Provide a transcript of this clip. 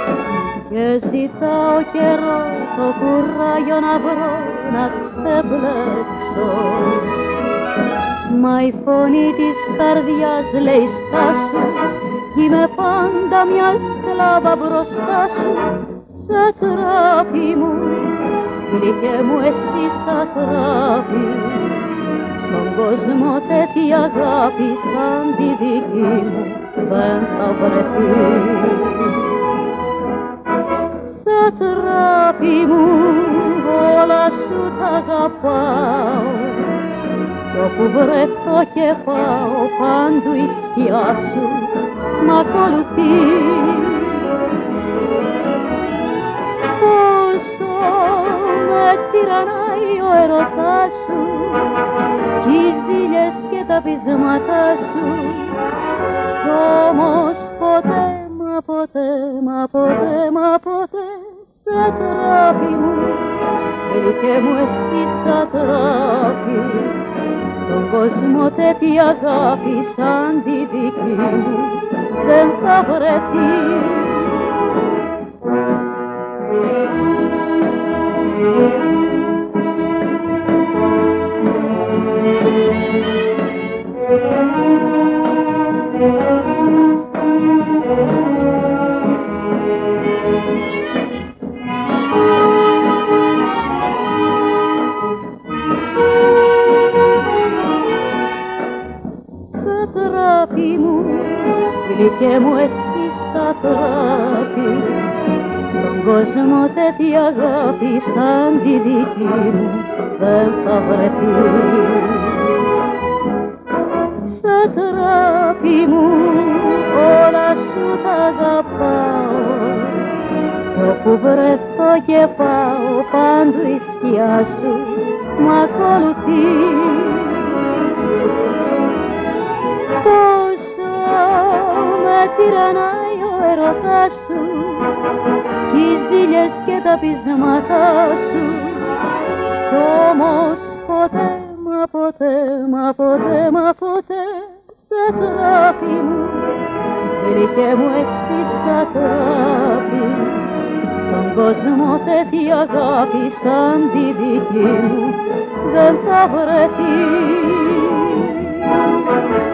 και ζητάω καιρό το κουράγιο να βρω να ξεμπλέξω. Μα η φωνή της καρδιάς λέει στάσου Είμαι πάντα μια σκλάβα μπροστά σου. Σα τράπη μου, γλυκέ μου εσύ σαν τράπη Στον κόσμο τέτοια αγάπη σαν τη δική μου δεν θα βρεθεί. Σαν τράπη μου όλα σου τα αγαπάω. Κι όπου βρεθώ και πάω πάντου η σκιά σου μ' ακολουθεί τυραννάει ο ερωτάς σου κι οι ζήλες και τα πείσματά σου. Κι όμως ποτέ, μα ποτέ, μα ποτέ, μα ποτέ σε τράπη μου. Και μου εσύ σαν τράπη στον κόσμο τέτοια αγάπη σαν τη δική μου. Δεν θα βρεθεί και μου εσύ σαν τράπη στον κόσμο τέτοια αγάπη σαν τη δική μου δεν θα βρεθεί. Σαν τράπη μου όλα σου τα αγαπάω. Όπου βρεθώ και πάω πάντου η σκιά σου μ' ακολουθεί τυραννάει ο ερωτάς σου κι οι ζήλες και τα πείσματά σου κι όμως ποτέ, μα ποτέ, μα ποτέ, μα ποτέ σε τράπη μου γλυκέ μου εσύ σαν τράπη στον κόσμο τέτοια αγάπη σαν τη δική μου δεν θα βρεθεί